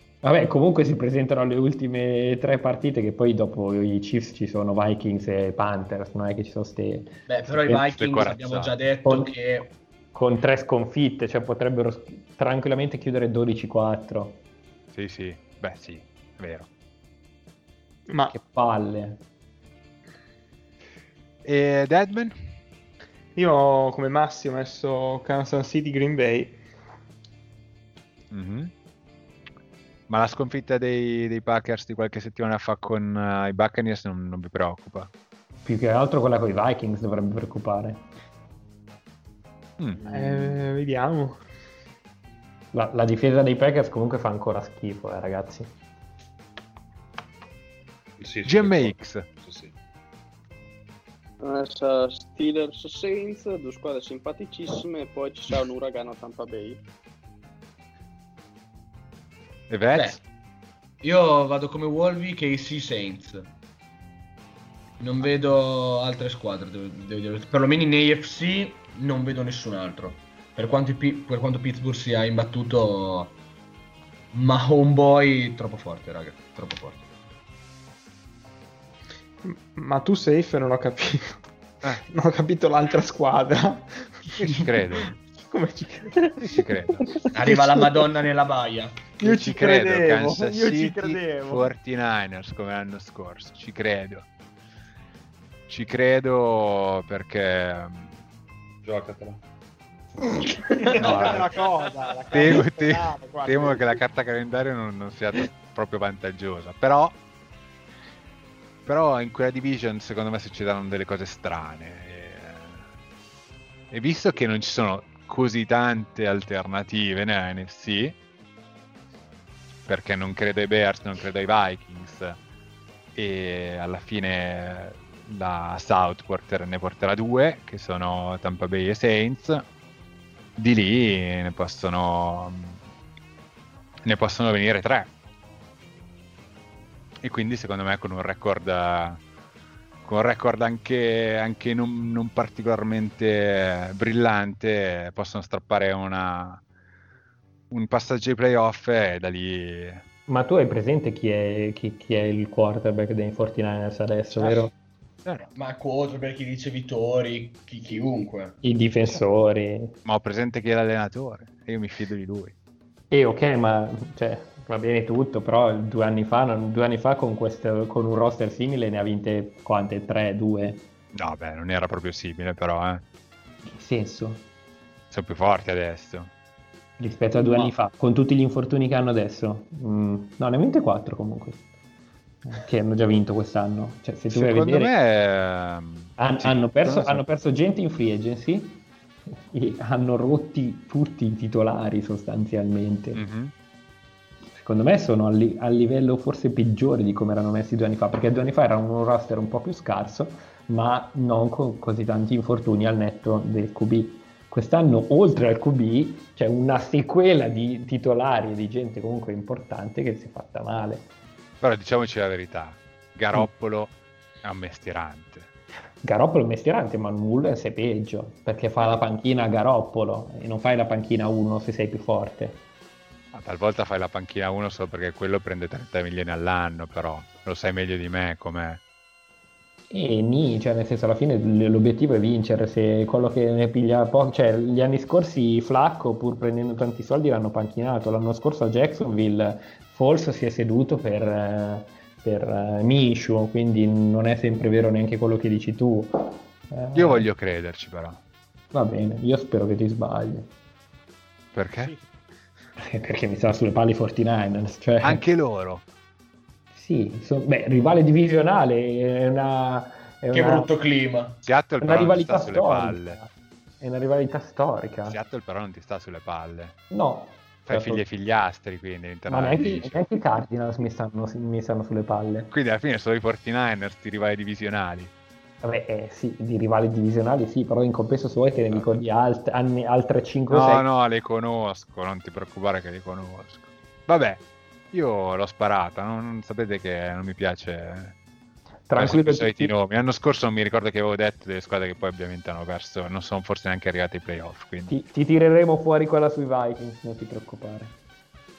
Vabbè, comunque si presentano alle ultime tre partite che poi dopo i Chiefs ci sono Vikings e Panthers, non è che ci sono ste... Beh, però i Vikings abbiamo già detto Con- che con tre sconfitte, cioè potrebbero tranquillamente chiudere 12-4. Sì, sì. Beh, sì, è vero. Ma Che palle. E Deadman? io come Massi ho messo Kansas City Green Bay. Mhm. Ma la sconfitta dei, dei Packers di qualche settimana fa con eh, i Buccaneers non, non vi preoccupa? Più che altro quella con i Vikings dovrebbe preoccupare. Mm. Eh, vediamo. La, la difesa dei Packers comunque fa ancora schifo, eh, ragazzi. Sì, sì, GMX. Sì, Steelers Saints, due squadre simpaticissime, e poi ci sarà un uragano a Tampa Bay. E Vez? io vado come Wolvi che i Sea Saints. Non vedo altre squadre, devo, devo dire. perlomeno in AFC non vedo nessun altro. Per quanto, per quanto Pittsburgh sia imbattuto, ma Homeboy troppo forte, raga, troppo forte. Ma tu safe non ho capito. Eh. Non ho capito l'altra squadra. Io ci credo. Come ci credo? Ci credo. Arriva la Madonna nella baia. Io ci credevo, Kansas io ci City credevo. 49ers come l'anno scorso, ci credo. Ci credo perché Giocatela. No, la cosa, la temo, cosa te- penale, guarda. temo che la carta calendario non, non sia proprio vantaggiosa. Però, però in quella division secondo me succedono delle cose strane. E, e visto che non ci sono così tante alternative nella NFC, perché non credo ai Bears, non credo ai Vikings, e alla fine la South porter- ne porterà due, che sono Tampa Bay e Saints, di lì ne possono, ne possono venire tre. E quindi secondo me con un record, con un record anche, anche non, non, particolarmente brillante possono strappare una, un passaggio ai playoff e da lì... Ma tu hai presente chi è, chi, chi è il quarterback dei 49ers adesso, ah, vero? Eh, ma quarterback, chi ricevitori, chi, chiunque. I difensori. Ma ho presente chi è l'allenatore e io mi fido di lui. E ok, ma cioè, va bene tutto, però due anni fa, non, due anni fa con, questo, con, un roster simile ne ha vinte quante? Tre, due? No, beh, non era proprio simile però, eh. Che senso? Sono più forti adesso. Rispetto a due no. anni fa, con tutti gli infortuni che hanno adesso. Mm, no, ne ha vinte quattro comunque. Che hanno già vinto quest'anno. Cioè, se tu Secondo vedere, me... Han, sì, hanno, perso, hanno perso gente in free agency e hanno rotti tutti i titolari sostanzialmente. Mm-hmm secondo me sono a, li- a, livello forse peggiore di come erano messi due anni fa, perché due anni fa era un roster un po' più scarso, ma non con così tanti infortuni al netto del QB. Quest'anno, oltre al QB, c'è una sequela di titolari e di gente comunque importante che si è fatta male. Però diciamoci la verità, Garoppolo mm. è un mestierante. Garoppolo è un mestierante, ma Mullens è peggio, perché fa la panchina a Garoppolo e non fai la panchina a uno se sei più forte. Talvolta fai la panchina 1 solo perché quello prende 30 milioni all'anno, però lo sai meglio di me com'è. E ni, cioè nel senso alla fine l'obiettivo è vincere, se quello che ne piglia poco, cioè gli anni scorsi Flacco pur prendendo tanti soldi l'hanno panchinato, l'anno scorso a Jacksonville Falls si è seduto per, per uh, Mishu, quindi non è sempre vero neanche quello che dici tu. Io voglio crederci però. Va bene, io spero che ti sbagli. Perché? Sì. Perché mi stanno sulle palle i 49ers. Cioè... Anche loro. Sì, so... beh, rivale divisionale è una... È che una... brutto clima. Seattle una rivalità sulle palle. È una rivalità storica. Seattle però non ti sta sulle palle. No. Fai certo. figli e figliastri, quindi. Ma neanche, neanche i Cardinals mi stanno, mi stanno sulle palle. Quindi alla fine sono i 49ers, ti rivali divisionali. Vabbè, eh, sì, di rivali divisionali sì, però in compenso se vuoi te ne dico di alt- anni, altre 5 No, 6. no, le conosco, non ti preoccupare che le conosco. Vabbè, io l'ho sparata, non, non sapete che non mi piace tranquillo i soliti nomi. L'anno scorso non mi ricordo che avevo detto delle squadre che poi ovviamente hanno perso, non sono forse neanche arrivati ai playoff. Quindi. Ti, ti tireremo fuori quella sui Vikings, non ti preoccupare.